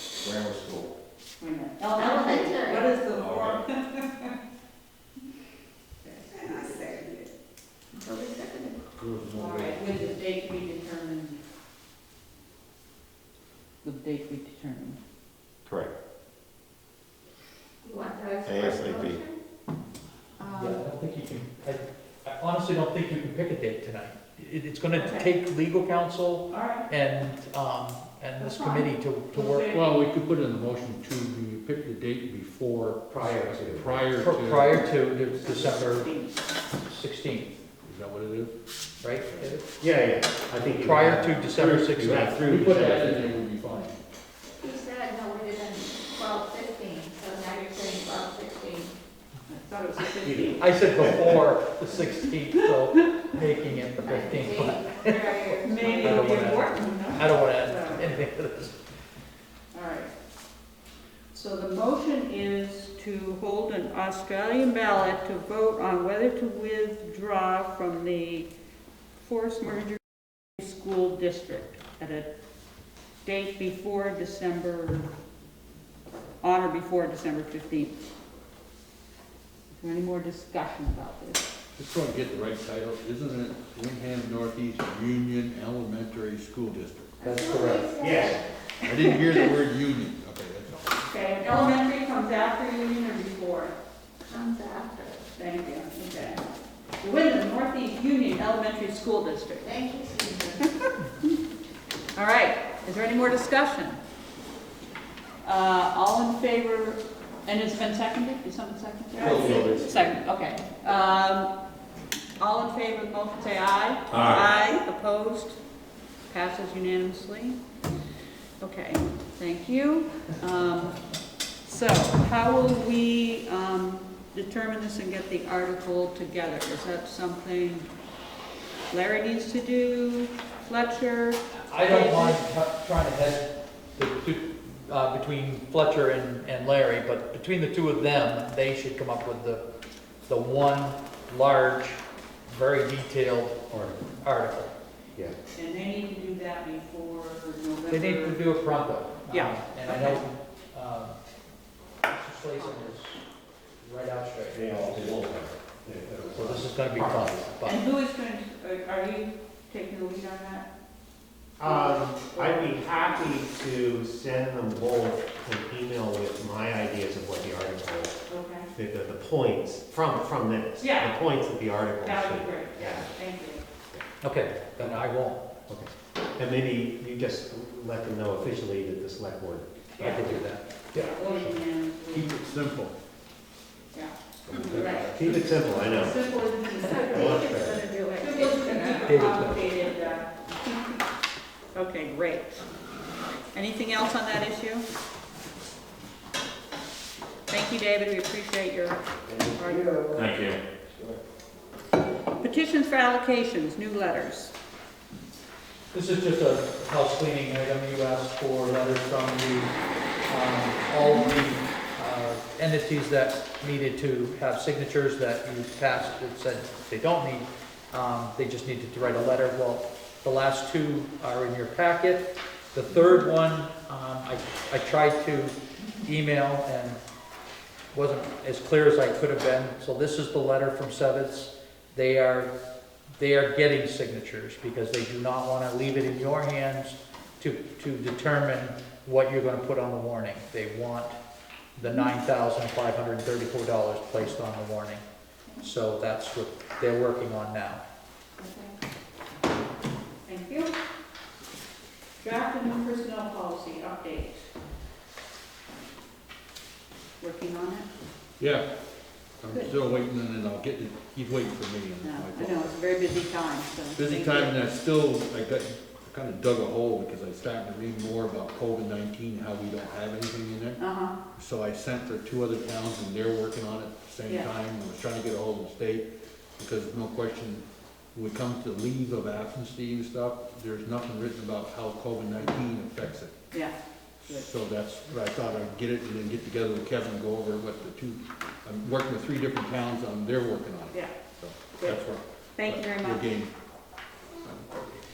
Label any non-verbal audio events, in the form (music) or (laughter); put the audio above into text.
Grammar school. Wait a minute. Elementary. What is the form? Okay. I second it. Toby seconded. Good (laughs) All morning. right, with the date we determined. The date we determined. Correct. You want that as a ASAP. first motion? Yeah, I Um, don't think you can, I- I honestly don't think you can pick a date tonight. It, it's gonna Okay. take legal counsel all right, and, um, and That's this fine. committee to, to work Well, we could put in the motion to, be- pick the date before, prior, prior pr- to. prior to the December sixteenth, Is that what it is? right? David? Yeah, yeah, I think. you Prior have- to December through- you have 16th. through We put that December in, and it would be fine. He said no later than twelve fifteen, so now you're saying twelve sixteen. I thought it was the fifteenth. I said before the sixteenth, so making it the fifteenth. (laughs) Maybe I it'll don't be wanna- important, no? I don't wanna add anything to this. All right. So the motion is to hold an Australian ballot to vote on whether to withdraw from the forced merger school district at a date before December, on or before December 15th. Is there any more discussion about this? Just so I get the right title, isn't it Wyndham Northeast Union Elementary School District? That's correct. Yes. I didn't hear the word union, okay, that's all. Okay, elementary comes after union or before? Comes after. Thank you, okay. The Wyndham Northeast Union Elementary School District. Thank you, Susan. All right, is there any more discussion? Uh, all in favor, and it's been seconded, did someone second Bill it? Willis. Second, okay. Um, all in favor of the motion, say aye. Aye. Aye, opposed, passes unanimously. Okay, thank you. Um, so how will we, um, determine this and get the article together? Is that something Larry needs to do, Fletcher? I don't mind t- trying to head the two, uh, between Fletcher and, and Larry, but between the two of them, they should come up with the, the one large, very detailed Or, article. yeah. And they need to do that before November. They need to do it pronto. Yeah. Um, And I know, um, Mr. Slayson is right out straight, They all do. Yeah, so this that'll- is gonna be fun, but. And who is going to, are you taking the lead on that? Um, I'd be happy to send them both an email with my ideas of what the article, Okay. the, the the points from, from this. Yeah. The points that the article That would be should, great. yeah, Thank you. Okay, then I won't, okay. And maybe you just let them know officially that the select board. I can do that. Yeah. Voting Keep and, it simple. yeah. Right. Keep it simple, I know. Simple isn't So easy. David's gonna do it. Simple isn't David. complicated. uh, Okay, great. Anything else on that issue? Thank you, David, we appreciate your hard work. Thank you. Petitions for allocations, new letters. This is just a house cleaning item, you asked for letters from the, um, all the uh, entities that needed to have signatures that you passed, that said they don't need, um, they just needed to write a letter. Well, the last two are in your packet. The third one, um, I, I tried to email and wasn't as clear as I could have been. So this is the letter from Sevitz. They are they are getting signatures because they do not want to leave it in your hands to, to determine what you're going to put on the warning. They want the nine thousand five hundred and thirty-four dollars placed on the warning. So that's what they're working on now. Okay. Thank you. Draft a new personnel policy update. Working on it? Yeah. I'm Good. still waiting, and then I'll get, it. he's waiting for me. and No, my I know, it's a very busy time, so. Busy thank you. time, and I still, I got, I kinda dug a hole, because I started to read more about COVID nineteen, how we don't have anything in there. Uh-huh, So I sent to two other towns, and they're working on it at the same Yeah. time, and was trying to get a hold of the state, because no question, when it comes to leave of absentee and stuff, there's nothing written about how COVID nineteen affects it. yeah, Good. So that's what I thought, I'd get it, and then get together with Kevin, and go over what the two, I'm working with three different towns, and they're working on it, yeah. so Good. that's where. Thank you very Your much. game.